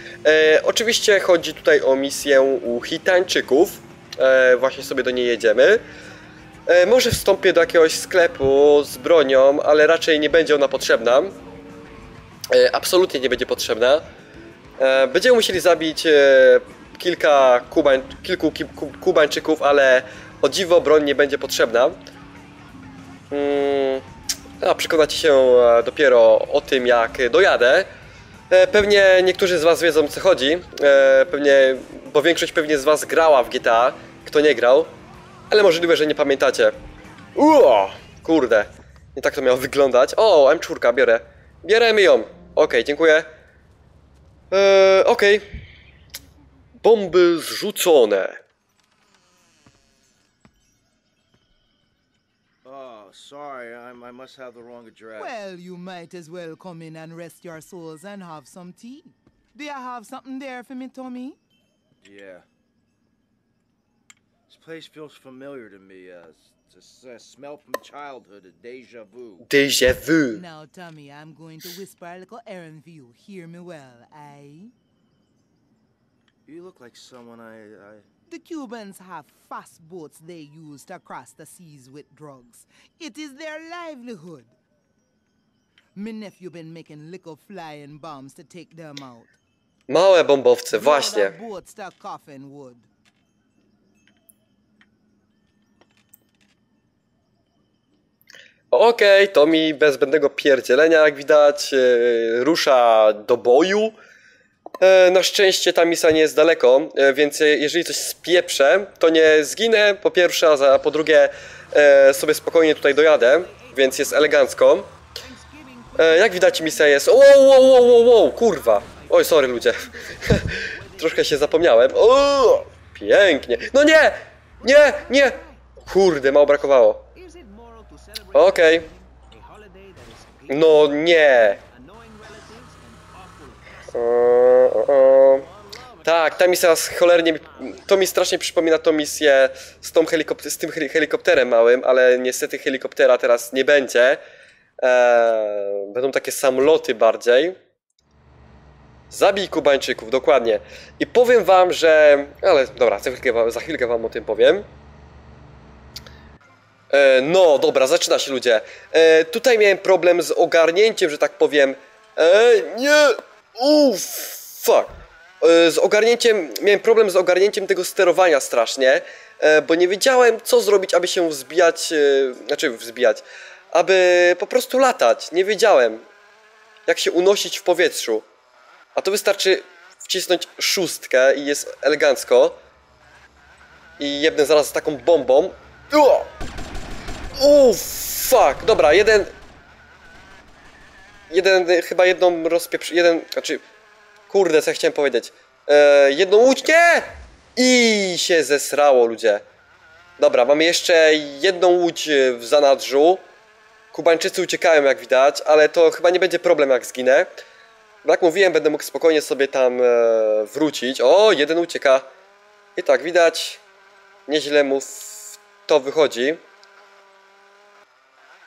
Oczywiście chodzi tutaj o misję u Hitańczyków, właśnie sobie do niej jedziemy. E, może wstąpię do jakiegoś sklepu z bronią, ale raczej nie będzie ona potrzebna. E, absolutnie nie będzie potrzebna. E, będziemy musieli zabić kilka Kubań, kilku ki, ku, Kubańczyków, ale o dziwo broń nie będzie potrzebna. Mm, a przekonacie się dopiero o tym, jak dojadę. Pewnie niektórzy z Was wiedzą, co chodzi. Pewnie, bo większość pewnie z Was grała w GTA. Kto nie grał, ale możliwe, że nie pamiętacie. Uo, kurde. Nie tak to miało wyglądać. O, M4, biorę. Bierzemy ją. Okej, dziękuję. Eee, okej. Bomby zrzucone. Oh, sorry, I, I must have the wrong address. Well, you might as well come in and rest your souls and have some tea. Do you have something there for me, Tommy? yeah. This place feels familiar to me. Uh, it's a s- a smell from childhood, a deja vu. Déjà vu. Now, Tommy, I'm going to whisper a little errand for you. Hear me well, eh? You look like someone I, I. The Cubans have fast boats they use to cross the seas with drugs. It is their livelihood. My nephew been making little flying bombs to take them out. Małe bombowce, właśnie. Load of boats to coffin wood. Okej, to mi bez zbędnego pierdzielenia, jak widać, e, rusza do boju. E, na szczęście ta misja nie jest daleko, e, więc jeżeli coś spieprzę, to nie zginę, po pierwsze, a po drugie sobie spokojnie tutaj dojadę, więc jest elegancko. Jak widać misja jest... Wow, wow, wow, wow, wow, kurwa. Oj, sorry ludzie. Troszkę się zapomniałem. O, pięknie. No nie! Nie, nie! Kurde, mało brakowało. Okej. great, No nie. O, o, o. Tak, ta misja cholernie. To mi strasznie przypomina tą misję z, tą z tym heli- helikopterem małym, ale niestety helikoptera teraz nie będzie. Eee, będą takie samoloty bardziej. Zabij Kubańczyków, dokładnie. I powiem wam, że. Ale dobra, za chwilkę, wam- za chwilkę wam o tym powiem. E, no, dobra, zaczyna się ludzie. E, tutaj miałem problem z ogarnięciem, że tak powiem. E, nie! Uff, fuck. E, z ogarnięciem, miałem problem z ogarnięciem tego sterowania strasznie, e, bo nie wiedziałem co zrobić, aby się wzbijać, e, znaczy wzbijać, aby po prostu latać. Nie wiedziałem, jak się unosić w powietrzu. A to wystarczy wcisnąć szóstkę i jest elegancko. I jednę zaraz z taką bombą. Ua! Uff, fuck. Dobra, jeden. Jeden, y, chyba jedną rozpieprz. Jeden, znaczy. Kurde, co ja chciałem powiedzieć. E, jedną łódź, nie! I się zesrało, ludzie. Dobra, mamy jeszcze jedną łódź y, w zanadrzu. Kubańczycy uciekają, jak widać, ale to chyba nie będzie problem, jak zginę. Jak mówiłem, będę mógł spokojnie sobie tam e, wrócić. O, jeden ucieka. I tak, widać, nieźle mu to wychodzi.